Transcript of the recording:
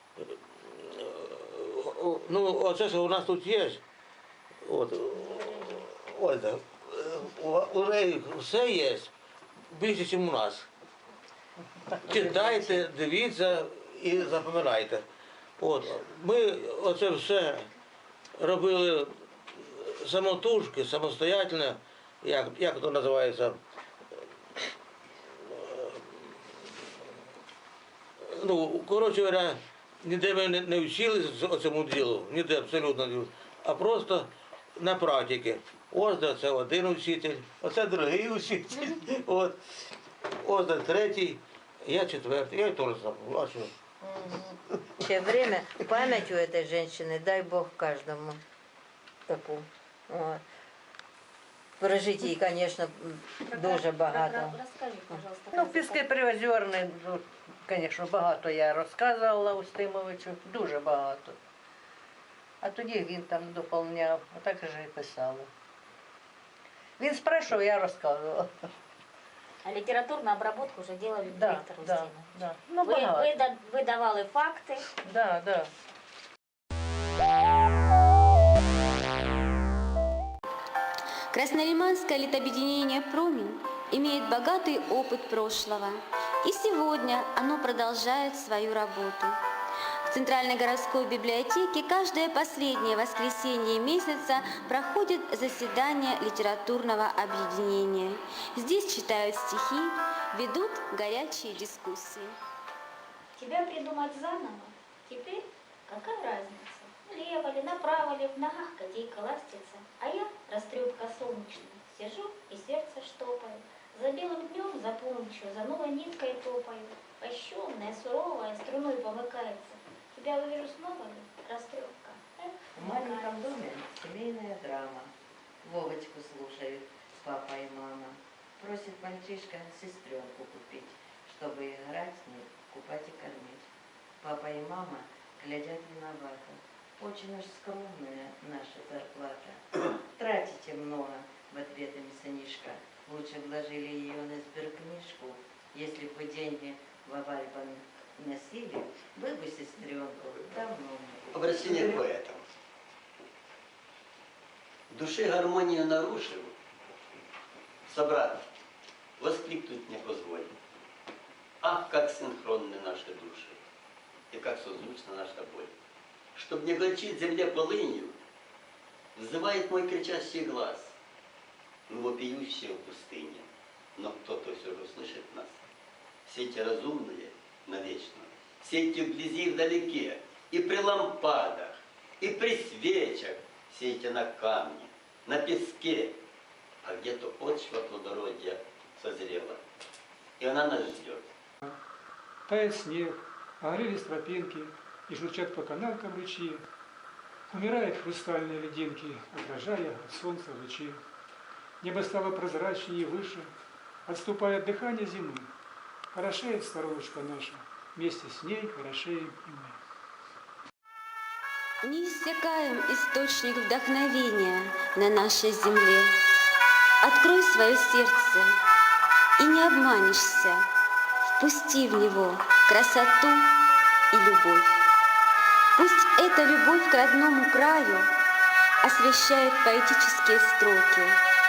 ну, оце, що у нас тут є, от, Ольга, е, у неї все є, більше, ніж у нас. Читайте, дивіться і запам'ятайте. От, ми оце все робили самотужки, самостоятельно, як, як то називається. Ну, коротше говоря, ніде ми не, не вчилися цьому ділу, ніде абсолютно а просто на практиці. Ось де це один учитель, оце другий учитель, от, ось де третій, я четвертий, я теж сам. Ще время, память у этой женщины, дай Бог каждому таку. От. Прожить їй, конечно, дуже багато. Пожалуйста. Ну, піски Приозерні, ну, звісно, багато я розказувала Устимовичу, дуже багато. А тоді він там доповняв, а так же і писала. Він спрашував, я розказувала. А литературную обработку уже делали Да, Виктор да, Устинович. да. Ну, вы, да- вы давали факты, Да, да. Краснолиманское литобъединение «Промень» имеет богатый опыт прошлого, и сегодня оно продолжает свою работу. Центральной городской библиотеке каждое последнее воскресенье месяца проходит заседание литературного объединения. Здесь читают стихи, ведут горячие дискуссии. тебя придумать заново. Теперь какая разница? Лево ли, направо ли, в ногах котейка ластится. А я, растрепка солнечная, сижу и сердце штопаю. За белым днем, за полночью, за новой ниткой топаю. Пощенная, суровая, струной помыкается. Ли, растрепка? Эх, В маленьком доме семейная драма. Вовочку слушают папа и мама. Просит мальчишка сестренку купить, чтобы играть с ней, купать и кормить. Папа и мама глядят виновато. Очень уж скромная наша зарплата. Тратите много, в ответ им сынишка. Лучше вложили ее на сберкнижку. Если бы деньги в Авальбан носили, вы бы сестренку давно Обращение к поэтам. Души гармонию нарушил, собрат, воскликнуть не позволит. Ах, как синхронны наши души, и как созвучна наша боль. Чтоб не горчить земле полынью, взывает мой кричащий глаз, мы вопиющие в пустыне, но кто-то все же слышит нас. Все эти разумные навечно, все эти вблизи и вдалеке, и при лампадах, и при свечах, все эти на камне, на песке, а где-то почва плодородия созрела, и она нас ждет. Тает снег, огрелись тропинки, и журчат по канавкам ручьи. Умирают хрустальные лединки, отражая от солнца лучи. Небо стало прозрачнее и выше, отступает дыхание зимы. Хорошеет стороночка наша, вместе с ней хорошеем и мы. Не иссякаем источник вдохновения на нашей земле. Открой свое сердце и не обманешься. Впусти в него красоту и любовь. Пусть эта любовь к родному краю освещает поэтические строки,